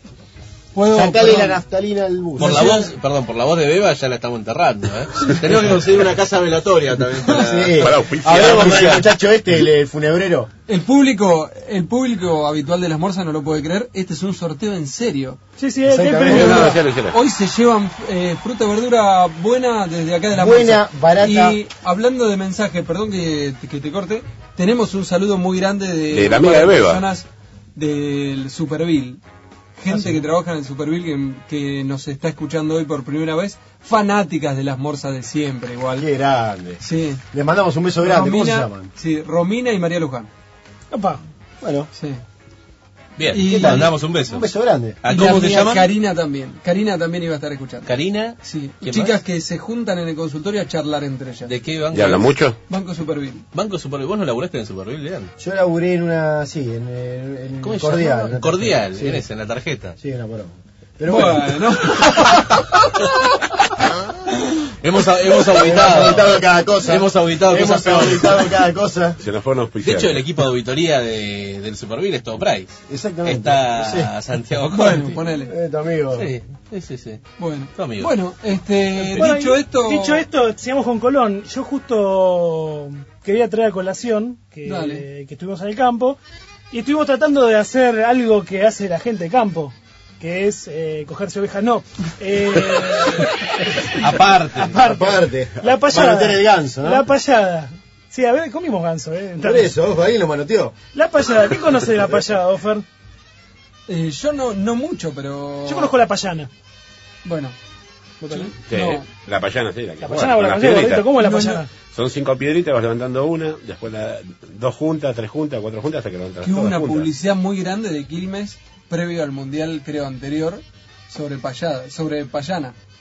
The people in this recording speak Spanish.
puedo. Sacale perdón. la naftalina al bus. Por la voz, perdón, por la voz de Beba ya la estamos enterrando, ¿eh? Tenemos que conseguir una casa velatoria también. para- Sí. Para auspiciar. Hablamos con el Auspiciar. muchacho este, el, eh, funebrero. El público, el público habitual de las morsas no lo puede creer. Este es un sorteo en serio. Sí, sí, es Exactamente. premio. No, no, ya lo hicieron. Hoy se llevan eh, fruta y verdura buena desde acá de la Buena, Morsa. barata. Y hablando de mensaje, perdón que, que te corte, tenemos un saludo muy grande de, De la amiga de varias Beba. personas del Superville. Gente Ah, que trabaja en el Superville que, que nos está escuchando hoy por primera vez, fanáticas de las morsas de siempre, igual. Qué grande. Sí. Les mandamos un beso grande. ¿Cómo se llaman? sí, Romina y María Luján. Opa. Bueno, Sí. Bien, ¿Y y qué tal? mandamos un beso. un beso grande. ¿A Y cómo la se amiga llaman? Karina también. Karina también iba a estar escuchando. Karina, Sí, ¿Quién chicas más? que se juntan en el consultorio a charlar entre ellas. ¿de qué banco? ¿Y habla mucho? Banco Superville. Banco Superville. ¿Vos no laburaste en Superville, Leandro? Yo laburé en una. Sí, en, en- en ¿Cómo se Cordial. llama? ¿no? Cordial, Sí, en esa, en la tarjeta. sí, una poronga. Pero bueno, Hemos, hemos auditado. Hemos auditado cada cosa. Hemos auditado Hemos cosas peores. auditado cada cosa. Se nos fueron De auspiciados. hecho, el equipo de auditoría de, del Superville es todo Price. Exactamente. Está Santiago Bueno, Conti. ponele. Eh, tu amigo. Sí, sí, sí, sí. Bueno, Tu amigo. bueno este, Bueno, dicho y- esto. Dicho esto, sigamos con Colón. Yo justo quería traer a colación que, Dale. que estuvimos en el campo y estuvimos tratando de hacer algo que hace la gente de campo, que es eh, cogerse ovejas. No. Eh, Aparte. Aparte. la payada. Manotear el ganso, ¿no? La payada. Sí, a ver, comimos ganso, ¿eh? Por eso, ojo, ahí lo manoteó. La payada. ¿Qué conoces de la payada, Ofer? eh, yo no, no mucho, pero. Yo conozco la payana. Bueno. Sí, No. La payana, sí, la que La juega, payana, con vos la las conocés, piedritas. gordito, ¿Cómo es la No, no. payana? Son cinco piedritas, vas levantando una, después la- dos juntas, tres juntas, cuatro juntas, hasta que levantas que hubo todas una juntas. publicidad muy grande de Quilmes previo al mundial creo anterior sobre payada, sobre payana